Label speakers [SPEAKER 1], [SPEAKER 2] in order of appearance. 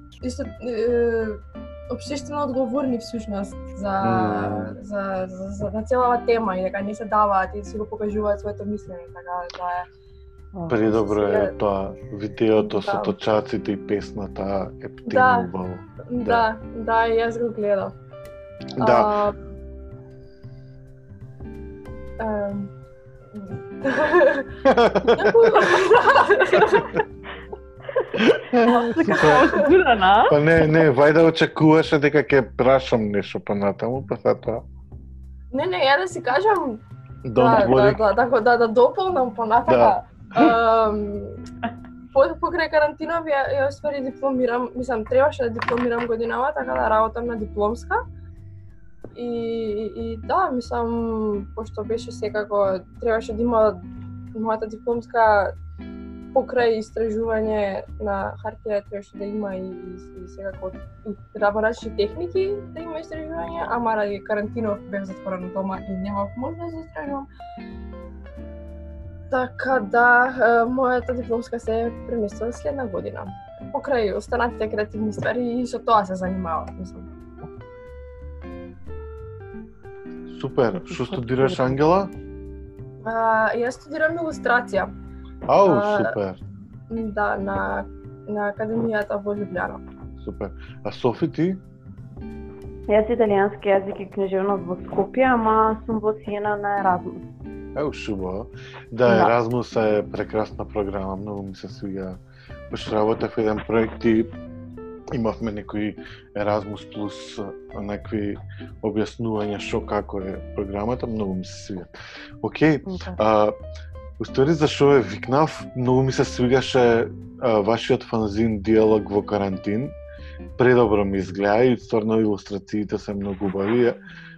[SPEAKER 1] исто е, општествено одговорни всушност за,
[SPEAKER 2] Мм.
[SPEAKER 1] за, за, за, за целава тема и дека не се даваат и си го покажуваат своето мислење, така да е.
[SPEAKER 2] Предобро е тоа видеото со
[SPEAKER 1] Да.
[SPEAKER 2] точаците и песната е
[SPEAKER 1] Да. Да, да, и јас го гледав.
[SPEAKER 2] Да.
[SPEAKER 1] А, ем,
[SPEAKER 3] Осигурана?
[SPEAKER 2] Па не, не, вајде очекуваше дека ќе прашам нешто понатаму, па сега тоа.
[SPEAKER 1] не, не, ја да си кажам,
[SPEAKER 2] Don't
[SPEAKER 1] да,
[SPEAKER 2] worry.
[SPEAKER 1] да, да, да, да, да дополнам понатака. Ем, по, покрај карантинов ја, ја оствари дипломирам, мислам, требаше да дипломирам годинава, така да работам на дипломска. И, и, и да, мислам, пошто беше секако, требаше да има мојата дипломска покрај истражување на хартија требаше да има и, и, и секако и техники да има истражување, ама ради карантинов бев затворен дома и немав можност да истражувам. Така да, мојата дипломска се преместила следна година. Покрај останатите креативни ствари и со тоа се занимавам, мислам.
[SPEAKER 2] Супер. Што студираш, Ангела?
[SPEAKER 1] А, јас студирам илустрација,
[SPEAKER 2] Ау,
[SPEAKER 1] А,
[SPEAKER 2] супер.
[SPEAKER 1] да, на на академијата во Лјубљана.
[SPEAKER 2] Супер. А Софи ти?
[SPEAKER 3] Јас италијански јазик и книжевност во Скопје, ама сум во Сиена на Еразмус.
[SPEAKER 2] Еу, шубо. Да,
[SPEAKER 3] Да.
[SPEAKER 2] Еразмус е прекрасна програма, многу ми се свига. Баш работев еден проект и имавме некои Еразмус плюс некои објаснувања што како е програмата, многу ми се свига. Океј, А, Устори за што е викнав, многу ми се свигаше а, вашиот фанзин диалог во карантин. Предобро ми изгледа и стварно илустрациите се многу убави